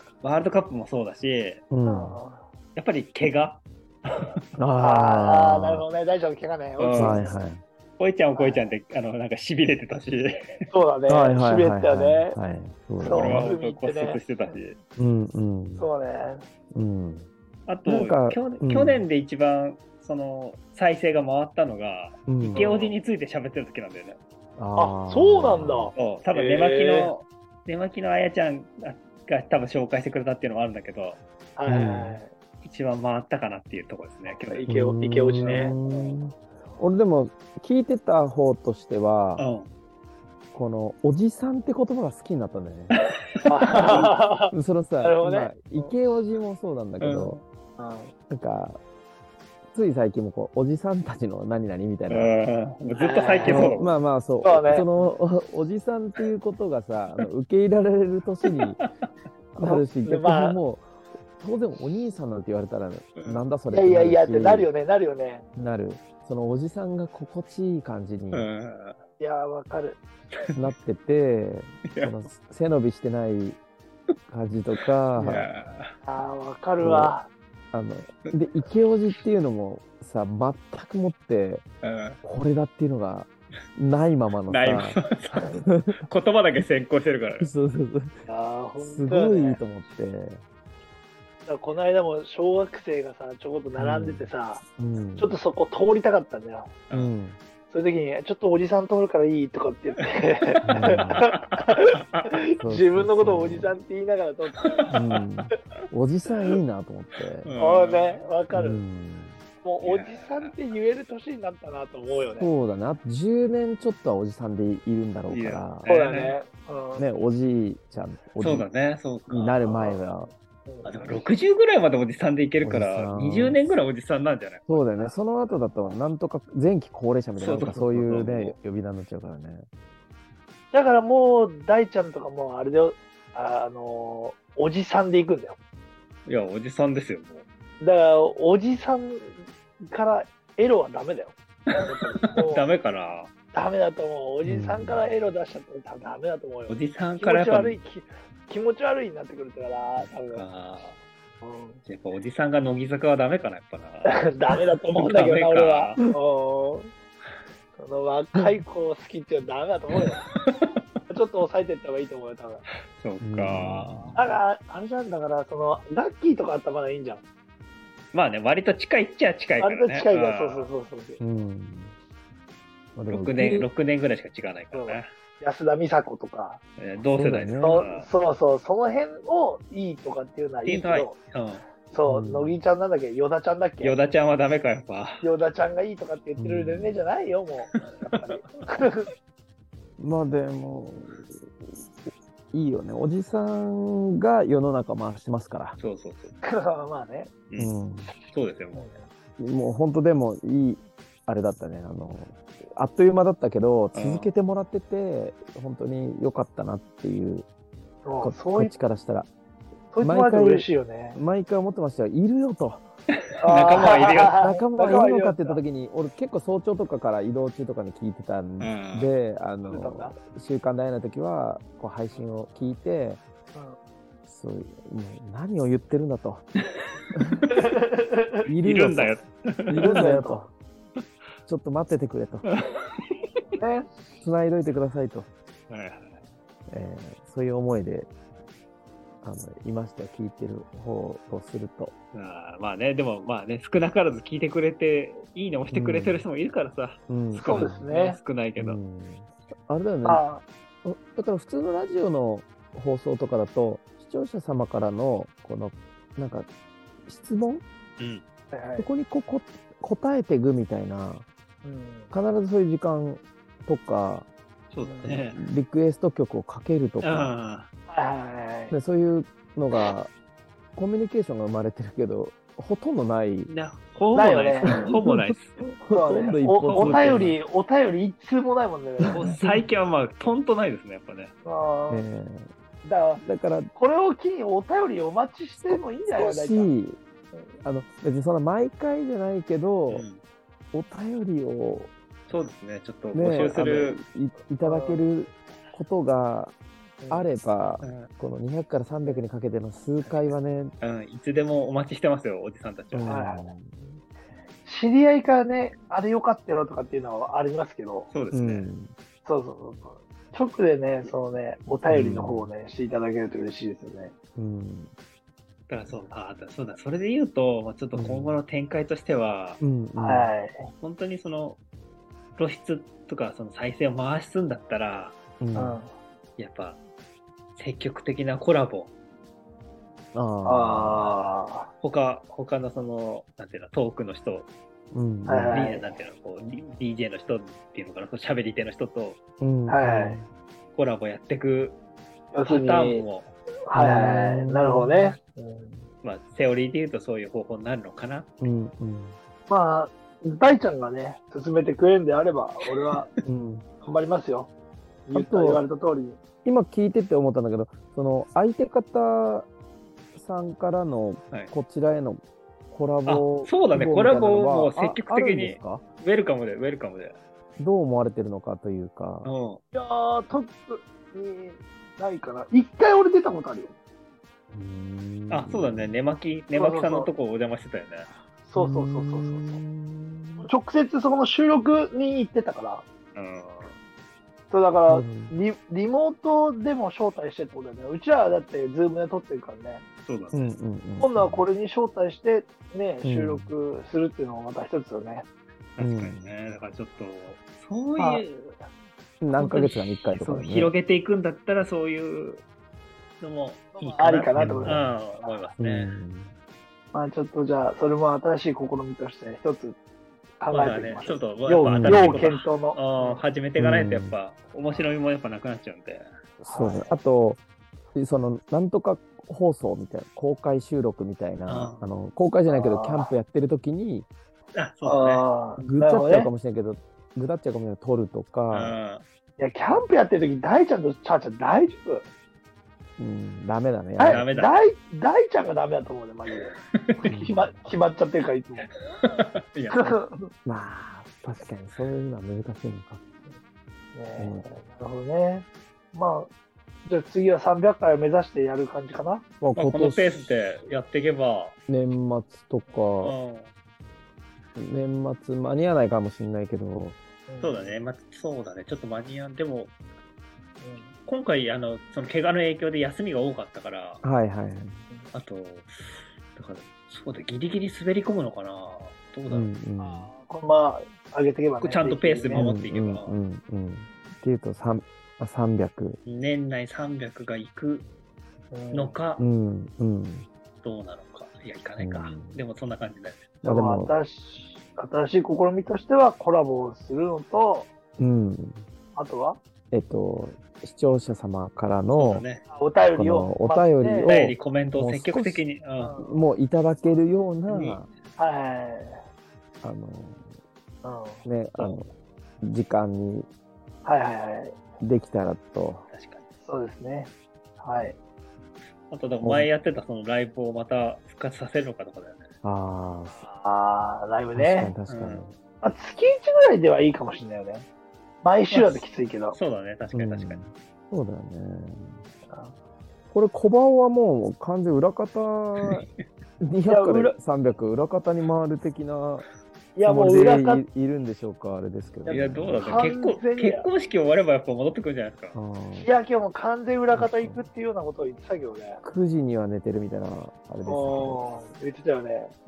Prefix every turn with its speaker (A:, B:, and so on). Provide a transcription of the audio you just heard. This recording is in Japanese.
A: ワールドカップもそうだし、
B: うん
C: あ
A: やっぱり怪我。
C: ーあー、なるほどね、大ちゃんの怪我ね。
A: うんど
B: はいはい。
A: こいちゃんはこいちゃんって、あの、なんか痺れてたし、
C: そうだね、
B: はいはいは
C: 滑
B: い
C: ったよね。
B: はい。そう
C: そう
B: だ
A: 俺は
B: ね。
A: 本当骨折してたし。
B: うんうん
C: そうね。
B: うん
A: あと
B: なんか
A: きょ
B: うん
A: 去年で一番その再生が回ったのが、
B: うん。
A: 池王子について喋ってる時なんだよね。
C: あ、そうなんだ。。
A: そう多分
C: へ
A: 寝
C: ー
A: 巻きの、寝巻きのあやちゃんが多分紹介してくれたっていうのもあるんだけど、
C: はいはいはい。
A: 一番回ったかなっていうところですね、去年。
C: 池尾池尾氏ね
B: うん。俺でも聞いてた方として
A: う
B: は、
A: ん。
B: このおじさんって言葉が好きになったんだよね。
C: あ
B: そのさ、
C: なるほどね
B: まあ池おじもそうなんだけど、
C: ー
B: なんか、つい最近もこう、おじさんたちの何々みたいな、
A: うん、ずっと最近そうだもん。
B: まあまあそう
C: そうね
B: その おおじさんっていうことがさ あの受け入れられる年になるし逆
C: まあ
B: にもう当然お兄さんなんて言われたらなんだそ
C: い
B: れ
C: やいやいやってなる
B: よ
C: よね、なるよね。
B: なるそのおじさんが心地いい感じに
A: う
B: なん
C: いやー、わかる。
B: っ てて、
A: いや
B: その背伸びしてない感じとか
A: いや
C: あー、わかるわ。
B: あので池おじっていうのもさ全くもって
A: ー
B: これだっていうのがないまま
A: う
B: の
A: ん
B: さ
A: ないわ 言葉だけ先行してるからね。
B: そうそうそう
C: あー、ほ
B: す
C: んとだ
B: ごいいい
C: ね。
B: と思って。
C: だからこの間も小学生がさ、ちょこっと並んでてさ、
B: うん
C: ちょっとそこ通りたかったんだよ。
B: うん
C: そういう時に、ちょっとおじさん通るからいいとかって言って、
B: そう
C: 自分のことをおじさんって言いながら撮って、
B: うんおじさんいいなと思って。
A: うん
C: そうね、わかる、
B: うん
C: もうおじさんって言える年になったなと思うよね。そう
B: そうだね。あと10年ちょっとはおじさんでいるんだろうか
A: い
C: だね。うん
B: ら、ね、おじいちゃん、おじ
A: そうだ
B: い
A: ね、そうか。
B: になる前は、
C: うん
A: あでも60ぐらいまでおじさんでいけるか
B: お
A: ら、
B: じさん
A: 20年ぐらいおじさんなんじゃない
B: そうだよね。その後だと、なんとか前期高齢者みたいな、なんか
A: そ
B: そううい
A: そうそう
B: うね、呼び名になっちゃうからね。
C: だからもう、大ちゃんとかもうあれで、ああのーおじさんで行くんだよ。
A: いや、おじさんですよ、も
C: だから、おじさんからエロはダメだよ。
A: う。ダメかな
C: ダメだと思う。おじさんからエロ出しちゃったら多分ダメだと思うよ
A: お。じさん
C: 気
A: から
C: 持
A: やっ
C: ち
A: ぱ、
C: 悪い気、気持ち悪いになってくるから、多
A: あ
C: 分。うん
A: ーやっぱおじさんが乃木坂はダメかな、やっぱな。
C: ダメだと思うんだけどな、
A: ダメか
C: 俺は。うんその若い子を好きっていうのはダメだと思うよ。ちょっと抑えていった方がいいと思うよ、多分。
A: そう
B: うん
A: か。
C: だから、あれじゃんだから、その、ラッキーとかあったらまだいいんじゃん。
A: まあね、割と近いっちゃ近いから
C: 割
A: ね。
C: と近いから、そう
A: あー
C: そうそうそう。
B: うん。まあでも
A: 6年、六年ぐらいしか違わないからね。
C: 安田美沙子とか、
A: えー同世代です
B: うん
A: か
C: そ
A: ら。
C: そうそう、その辺をいいとかっていうのはいいけ
A: っていうの
C: ど、
A: うん
C: そう、
B: うん
C: 乃木ちゃんなんだっけ、ヨダちゃんだっけ、
A: ヨダちゃんはダメか、やっぱ。
C: ヨダちゃんがいいとかって言ってるレベルじゃないよ、もう。やっぱり
B: まあでも、いいよね。おじさんが世の中回してますから。
A: そうそうそう。
C: まあね、
A: うん
B: うん
A: そうですよ、もうね。
B: もう本当でもいいあれだったねあのあっという間だったけど
A: うん
B: 続けてもらってて本当に良かったなっていう
C: そ
B: こ
C: うそう
B: こ
C: い
B: っ
C: う、
B: ちからしたら
C: そういうとこあると嬉しいよね。
B: 毎回思ってましたよいるよと
A: 仲間はいるよ
C: あー
B: 仲間はいるのかって言
C: 仲間
B: った
C: はいるよ
B: 時に俺結構早朝とかから移動中とかに聞いてたんで、あ
C: 聞いてたんだ
B: の「週刊ダイヤの時はこう配信を聞いてそうもう何を言ってるんだと
A: い
B: い
A: るんだよ。
B: といるんだよとちょっと待っててくれと
C: うんね
B: 繋いどいてくださいと。
A: はいはい
B: えーそういう思いで、あの、いましたよ、聞いてる方とすると。
A: あーまあね、でもまあね、少なからず聞いてくれて、いいね押してくれてる人もいるからさ、
B: うん
A: 少な
C: そうですね
A: 少ないけど、
B: うんあれだよね。
C: あ
B: おだから普通のラジオの放送とかだと、視聴者様からの、この、なんか、質問
A: うん
C: ー、はいは
B: そ
C: い
B: こにここ答えていくみたいな、
C: うん
B: 必ずそういう時間とか、
A: そうだね。
B: リクエスト曲をかけるとか、
A: あ
C: はいはいはい
B: でそういうのが、コミュニケーションが生まれてるけど、ほとんどない。
A: ーなほぼないです
C: ないよね
A: ほぼない です。
C: そ
B: ほ
C: う
B: と
C: だ
B: んど
C: ね
B: 一
C: お
B: 方通
C: お便
B: 行
C: り、お便り一通もないもんね。
A: もう最近はまあ、とんとないですね、やっぱね。
C: あー
B: え
C: だから
B: ーだから、
C: これを機にお便りお待ちしてもいいんじゃない
B: 少
C: の
B: し
C: 大体
B: あの別にそんな毎回じゃないけど、
A: うん
B: お便りを、
A: そうですね、ちょっと募
B: ね
A: 集する。
B: あのいいただけることがあれば、
A: うん
B: この200から300にかけての数回はね、
A: うん、いつでもお待ちしてますよ、おじさんたち
B: うん
A: は。
C: 知り合いからね、あれよかったよとかっていうのはありますけど、
A: そうですね。
C: そうそうそうそう。直でね、そのね、お便りの方をね、していただけると嬉しいですよね。
B: うん
A: だからそうあだそうだ、それで言うと、まあちょっと今後の展開としては、
B: うん
C: はい。
A: 本当にその露出とかその再生を回すんだったら、
B: うんうん
C: うん。
B: あ
C: あ
A: やっぱ積極的なコラボ、
B: あ
C: あ
A: 他他のその、なんていうの、トークの人、
B: うん
C: はいはい
A: リなんていうのこう、D- DJ の人っていうのかな、こう喋り手の人と
B: うん
C: はいはい
A: コラボやっていく
C: ー。要
A: パ
C: す
A: タ
C: るに、は
A: ーン
C: い
A: も、
C: はいはい。なるほどね。うん
A: まあ、セオリーで言うとそういう方法になるのかな。
B: うんうん
C: まあ、大ちゃんがね、進めてくれるんであれば、俺は
B: うん
C: 頑張ります よ。
B: と
C: 言った言われた通りに。
B: 今聞いてて思ったんだけどその相手方さんからの
A: はい
B: こちらへのコラボ
A: あそうだね
B: 希望みたい
A: コラ
B: なのは
A: ボをもう積極的に
B: ああるんですか
A: ウェルカムで、ウェルカムで。
B: どう思われてるのかというか
A: う、ん。
C: いやー、トップにないかな。一回俺出たことあるよ。
A: あ、そうだね。寝巻き、寝巻きさんのとこお邪魔してたよね。
C: そうそうそうそうそうそう。
B: う
C: 直接そこの収録に行ってたから、
A: うん。
C: そうだから、
B: うん
C: リリモートでも招待してってことだよね。うちらはだって、ズームで撮ってるからね。
A: そうだね。
B: んうんうん
C: 今度はこれに招待して、ね、
B: うん
C: 収録するっていうのもまた一つよね。
A: 確かにね。だからちょっと、そういう、
B: 何ヶ月かに1回とか
A: そう
B: ね、
A: 広げていくんだったら、そういうのもいい
C: ありかなと思
A: う
C: い
A: ん、
C: ま
A: 思います
B: う
A: ね。
B: ん
C: まあちょっとじゃあ、それも新しい試みとして一つ考
A: ま
C: えて
A: あ
C: いき
A: ね
C: ま、す。
A: ちょっと、
C: 要
A: やっぱ新し
C: 要
A: いこと
C: 検討
A: あ
C: の
A: ー。始めていかないと、やっぱ、面白みもやっぱなくなっちゃうんで。
B: そうねあとそのなんとか放送みたいな公開収録みたいな
A: あ
B: あの公開じゃないけど
C: あー
B: キャンプやってる時に
A: あ、そうだね。
C: ああー、
B: ぐっ
C: な
B: ち
C: る
B: ゃ
C: ほど
B: っちゃ
C: ね
B: うかもしれないけどぐだっちゃうかもしれないけど撮ると
A: う
B: か
A: ん
C: いや、キャンプやってる時、大ちゃんとチャーちゃん大丈夫
B: うん、ダメだね。
A: ダメだ
C: 大大ちゃんがダメだと思うね、マジで。 決ま決まっちゃってるから、 いつも。
A: い や、
B: まあ、確かにそういうのは難しいのか。
C: ねなるほどね。まあ、じゃあ次は300回を目指してやる感じかな。
B: まあ、
A: まあ、こ
B: 今
A: のペー
B: 年
A: スでやっていけば、
B: 年末と
A: う
B: か、
A: ん、
B: 年末間に合わないかもしれないけど、
A: そうだね、まあ、そうだね、ちょっと間に合う。でも、今回、あの、その怪我の影響で休みが多かったから、
B: はいはいはい。
A: あと、だから、そうだ、ギリギリ滑り込むのかな。どうだ
B: う
A: ろう。
B: ん
C: うん。このまま上げていけば、ね、
A: ちゃんとペースで
B: う
C: ね
B: ん
A: 守っていけば
B: うんうんうん。っていうと3、あ300。
A: 年内300が行くのか、
B: うんうん。
A: どうなのか。いや、行かないか。
B: うん
A: でも、そんな感じだよね。
C: で
B: まあで
C: も
B: も、
C: 新し新しい試みとしてはコラボをするのと、
B: うん。
C: あとは
B: えっと、視聴者様か
A: そ
B: ら
A: う
B: の
A: だ、ね。
C: お便りを
B: このお便り
A: お
C: 待っ
B: を
C: て
A: 便り、コメントを積極的に。うん
B: もういただけるような、
A: うん
C: は
B: あ
C: い、
B: の、
C: うん。は
B: ね、あの、時間に
C: いはいはい。
B: できたらと。
A: 確かに。
C: そうですね。はい。
A: あと、だから前やってたそのライブをまた復活させるのかとかだよね。
B: あ
C: あー、ライ
B: あ、
C: ブ
B: 確か
C: ね
B: に。確かに。
C: まあ、月1ぐらいではいいかもしれないよね。毎週だときついけど。
A: そうだね、確かに確かに。
B: うんそうだよね。これ、小判はもう完全裏方
C: や
B: 200から
C: 裏
B: 300、裏方に回る的ない
C: や、
B: つ
C: も
B: も
C: う
B: りで
C: 裏方、
B: いいるんでしょうか、あれですけど、
A: いや、どうだ
C: ね
A: ろう。結婚
C: 完全に
A: 結婚式終わればやっぱ戻ってくるんじゃないです
B: あ
A: か。
C: い
B: ー
C: や、今日も完全裏方行くっていうようなことを言ってたけどね。
B: 9時には寝てるみたいな、あれですけど、
C: おー、言ってたよね。